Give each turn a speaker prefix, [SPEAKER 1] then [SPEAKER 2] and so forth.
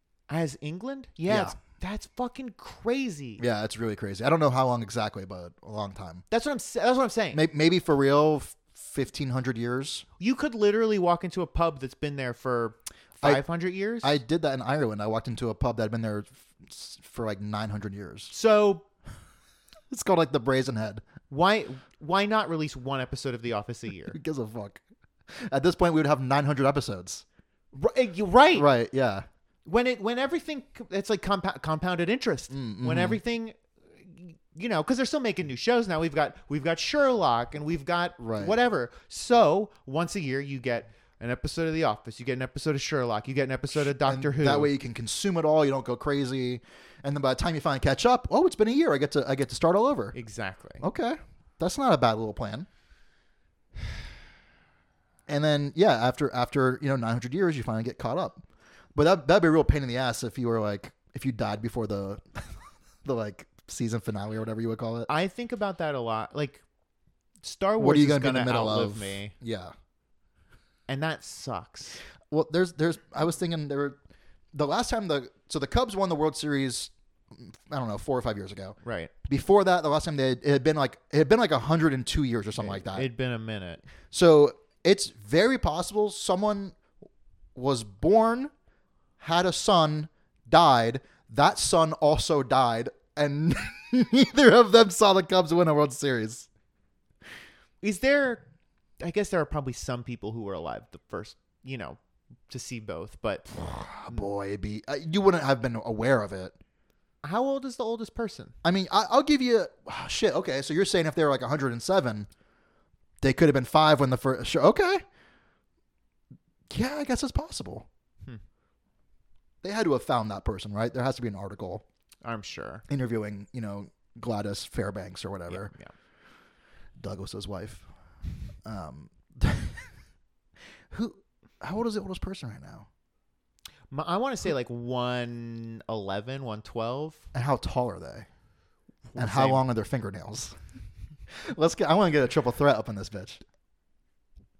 [SPEAKER 1] As England?
[SPEAKER 2] Yeah.
[SPEAKER 1] Yeah. it's- That's fucking crazy.
[SPEAKER 2] yeah it's really crazy i don't know how long exactly but a long time
[SPEAKER 1] That's what I'm sa- that's what I'm saying.
[SPEAKER 2] maybe, maybe for real f- 1500 years.
[SPEAKER 1] You could literally walk into a pub that's been there for
[SPEAKER 2] I-
[SPEAKER 1] 500 years.
[SPEAKER 2] I did that in Ireland. I walked into a pub that had been there f- for like 900 years.
[SPEAKER 1] so
[SPEAKER 2] It's called like the Brazen Head.
[SPEAKER 1] why why not release one episode of The Office a year?
[SPEAKER 2] Who gives a fuck? At this point, we would have 900 episodes.
[SPEAKER 1] right, you- eh, right.
[SPEAKER 2] Right? Yeah.
[SPEAKER 1] When it when everything it's like compa- compounded
[SPEAKER 2] Mm,
[SPEAKER 1] interest.
[SPEAKER 2] mm-hmm.
[SPEAKER 1] When everything you know, because they're still making new shows now. We've got we've got Sherlock and we've got
[SPEAKER 2] Right.
[SPEAKER 1] whatever. So once a year, you get an episode of The Office, you get an episode of Sherlock, you get an episode of
[SPEAKER 2] And
[SPEAKER 1] Doctor Who.
[SPEAKER 2] That way you can consume it all. You don't go crazy. And then by the time you finally catch up, oh, it's been a year. I get to I get to start all over.
[SPEAKER 1] exactly.
[SPEAKER 2] Okay, that's not a bad little plan. And then yeah, after after you know 900 years, you finally get caught up. But that that'd be a real pain in the ass if you were like if you died before the the like season finale or whatever you would call it.
[SPEAKER 1] I think about that a lot. Like Star Wars
[SPEAKER 2] what are you
[SPEAKER 1] is
[SPEAKER 2] gonna,
[SPEAKER 1] going
[SPEAKER 2] be
[SPEAKER 1] to
[SPEAKER 2] in the middle
[SPEAKER 1] outlive
[SPEAKER 2] of?
[SPEAKER 1] me,
[SPEAKER 2] Yeah.
[SPEAKER 1] and that sucks.
[SPEAKER 2] Well, there's there's I was thinking there were the last time the so the Cubs won the World Series. I don't know, four or five years ago.
[SPEAKER 1] Right.
[SPEAKER 2] Before that, the last time they had, it had been like it had been like 102 years or something like that.
[SPEAKER 1] It'd been a minute.
[SPEAKER 2] So it's very possible someone was born, had a son, died. That son also died, and neither of them saw the Cubs win a World Series.
[SPEAKER 1] Is there? I guess there are probably some people who were alive the first, you know, to see both. But
[SPEAKER 2] Oh boy, it'd be, uh, you wouldn't have been aware of it.
[SPEAKER 1] how old is the oldest person?
[SPEAKER 2] I mean, I, I'll give you ah, shit. Okay, so you're saying if they were like 107, they could have been five when the first. Sure, okay. Yeah, I guess it's possible.
[SPEAKER 1] Hmm.
[SPEAKER 2] They had to have found that person, right? There has to be an article.
[SPEAKER 1] I'm sure.
[SPEAKER 2] interviewing, you know, Gladys Fairbanks or
[SPEAKER 1] Yeah,
[SPEAKER 2] whatever,
[SPEAKER 1] yeah.
[SPEAKER 2] Douglas's wife. Um, who? How old is the oldest person right now?
[SPEAKER 1] My- I want to say like 111, 112.
[SPEAKER 2] And how tall are they? And how
[SPEAKER 1] Same.
[SPEAKER 2] long are their fingernails? Let's get. I want to get a triple threat up in this bitch.